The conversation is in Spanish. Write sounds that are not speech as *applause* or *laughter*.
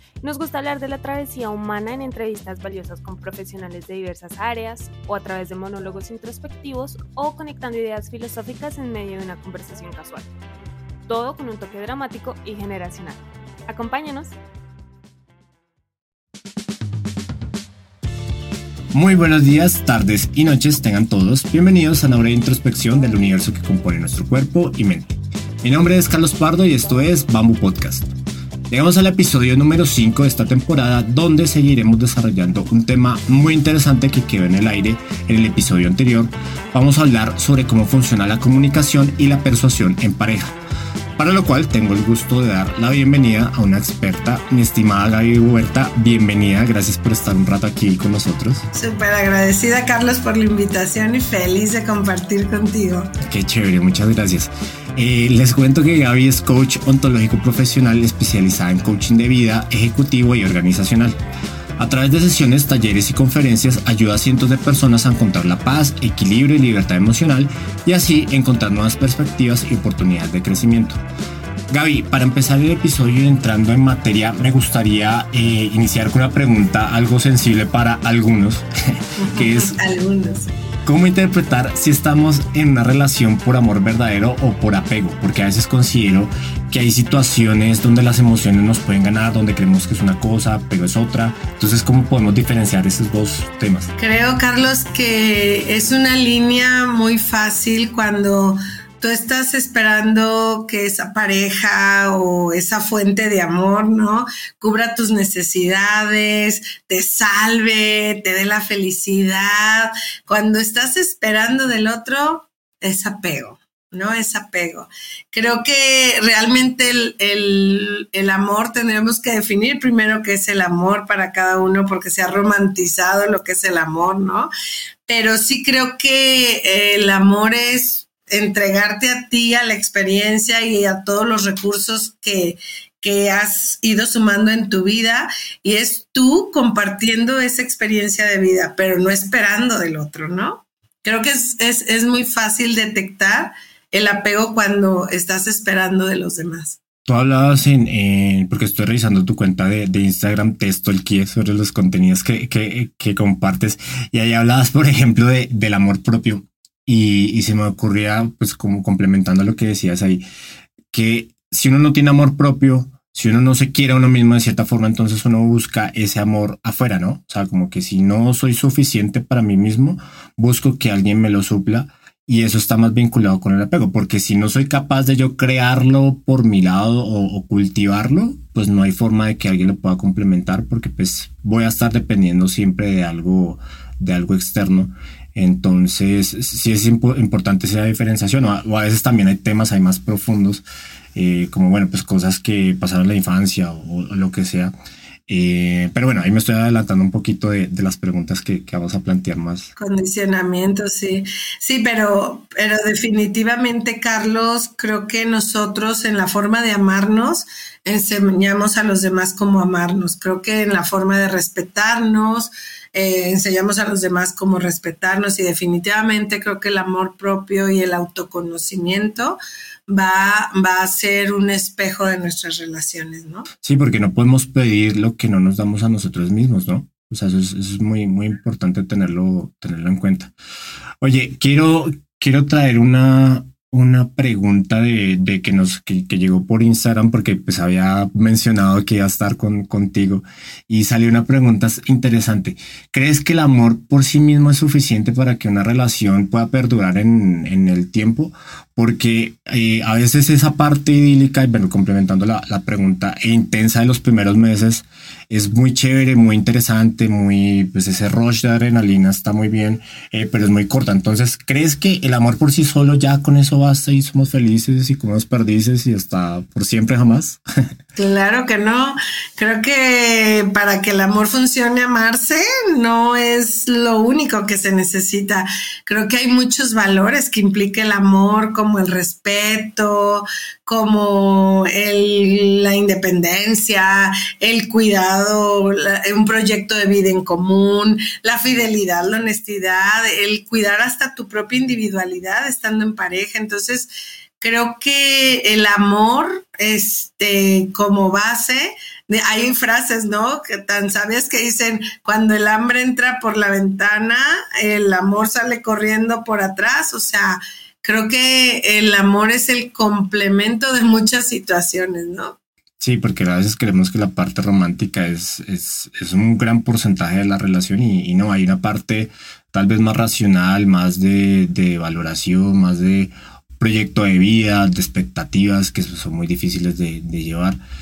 Nos gusta hablar de la travesía humana en entrevistas valiosas con profesionales de diversas áreas, o a través de monólogos introspectivos, o conectando ideas filosóficas en medio de una conversación casual. Todo con un toque dramático y generacional. Acompáñanos. Muy buenos días, tardes y noches tengan todos. Bienvenidos a una breve introspección del universo que compone nuestro cuerpo y mente. Mi nombre es Carlos Pardo y esto es Bamboo Podcast. Llegamos al episodio número 5 de esta temporada donde seguiremos desarrollando un tema muy interesante que quedó en el aire en el episodio anterior. Vamos a hablar sobre cómo funciona la comunicación y la persuasión en pareja para lo cual tengo el gusto de dar la bienvenida a una experta, mi estimada Gaby Huerta. Bienvenida, gracias por estar un rato aquí con nosotros. Súper agradecida, Carlos, por la invitación y feliz de compartir contigo. Qué chévere, muchas gracias. Eh, les cuento que Gaby es coach ontológico profesional especializada en coaching de vida, ejecutivo y organizacional. A través de sesiones, talleres y conferencias ayuda a cientos de personas a encontrar la paz, equilibrio y libertad emocional y así encontrar nuevas perspectivas y oportunidades de crecimiento. Gaby, para empezar el episodio entrando en materia, me gustaría eh, iniciar con una pregunta algo sensible para algunos, *laughs* que es... *laughs* algunos ¿Cómo interpretar si estamos en una relación por amor verdadero o por apego? Porque a veces considero que hay situaciones donde las emociones nos pueden ganar, donde creemos que es una cosa, pero es otra. Entonces, ¿cómo podemos diferenciar esos dos temas? Creo, Carlos, que es una línea muy fácil cuando tú estás esperando que esa pareja o esa fuente de amor, ¿no? Cubra tus necesidades, te salve, te dé la felicidad. Cuando estás esperando del otro, es apego. ¿No? Es apego. Creo que realmente el, el, amor tendremos que definir primero qué es el amor para cada uno, porque se ha romantizado lo que es el amor, ¿no? Pero sí creo que el amor es entregarte a ti, a la experiencia y a todos los recursos que, que has ido sumando en tu vida y es tú compartiendo esa experiencia de vida, pero no esperando del otro, ¿no? Creo que es, es, es muy fácil detectar el apego cuando estás esperando de los demás. Tú hablabas en, porque estoy revisando tu cuenta de, de Instagram, texto el que sobre los contenidos que, que, compartes y ahí hablabas, por ejemplo, de, del amor propio y, se me ocurría, pues como complementando lo que decías ahí, que si uno no tiene amor propio, si uno no se quiere a uno mismo de cierta forma, entonces uno busca ese amor afuera, ¿no? O sea, como que si no soy suficiente para mí mismo, busco que alguien me lo supla y eso está más vinculado con el apego, porque si no soy capaz de yo crearlo por mi lado o, cultivarlo, pues no hay forma de que alguien lo pueda complementar, porque pues voy a estar dependiendo siempre de algo, de algo externo. Entonces, sí es importante esa diferenciación, o a, veces también hay temas hay más profundos, eh, como, bueno, pues cosas que pasaron en la infancia o, lo que sea. Eh, pero bueno, ahí me estoy adelantando un poquito de, las preguntas que, vamos a plantear más. Condicionamiento, sí. Sí, pero, pero definitivamente, Carlos, creo que nosotros en la forma de amarnos enseñamos a los demás cómo amarnos. Creo que en la forma de respetarnos, eh, enseñamos a los demás cómo respetarnos y definitivamente creo que el amor propio y el autoconocimiento va, va a ser un espejo de nuestras relaciones, ¿no? Sí, porque no podemos pedir lo que no nos damos a nosotros mismos, ¿no? O sea, eso es, muy, muy importante tenerlo, tenerlo en cuenta. Oye, quiero, quiero traer una, una pregunta de, que nos que, llegó por Instagram porque pues había mencionado que iba a estar con, contigo y salió una pregunta interesante. ¿Crees que el amor por sí mismo es suficiente para que una relación pueda perdurar en, en el tiempo? Porque eh, a veces esa parte idílica, y bueno, complementando la, la pregunta, e intensa de los primeros meses, es muy chévere, muy interesante, muy, pues ese rush de adrenalina está muy bien, eh, pero es muy corta. Entonces, ¿crees que el amor por sí solo ya con eso basta y somos felices y comemos perdices y hasta por siempre jamás? *laughs* Claro que no. Creo que para que el amor funcione, amarse no es lo único que se necesita. Creo que hay muchos valores que implica el amor, como el respeto, como el, la independencia, el cuidado, un proyecto de vida en común, la fidelidad, la honestidad, el cuidar hasta tu propia individualidad estando en pareja. Entonces, creo que el amor, este, como base, hay frases, ¿no? Que tan sabias que dicen, cuando el hambre entra por la ventana, el amor sale corriendo por atrás, o sea, creo que el amor es el complemento de muchas situaciones, ¿no? Sí, porque a veces creemos que la parte romántica es, es, es un gran porcentaje de la relación y, no, hay una parte tal vez más racional, más de, de valoración, más de proyecto de vida, de expectativas que son muy difíciles de, llevar.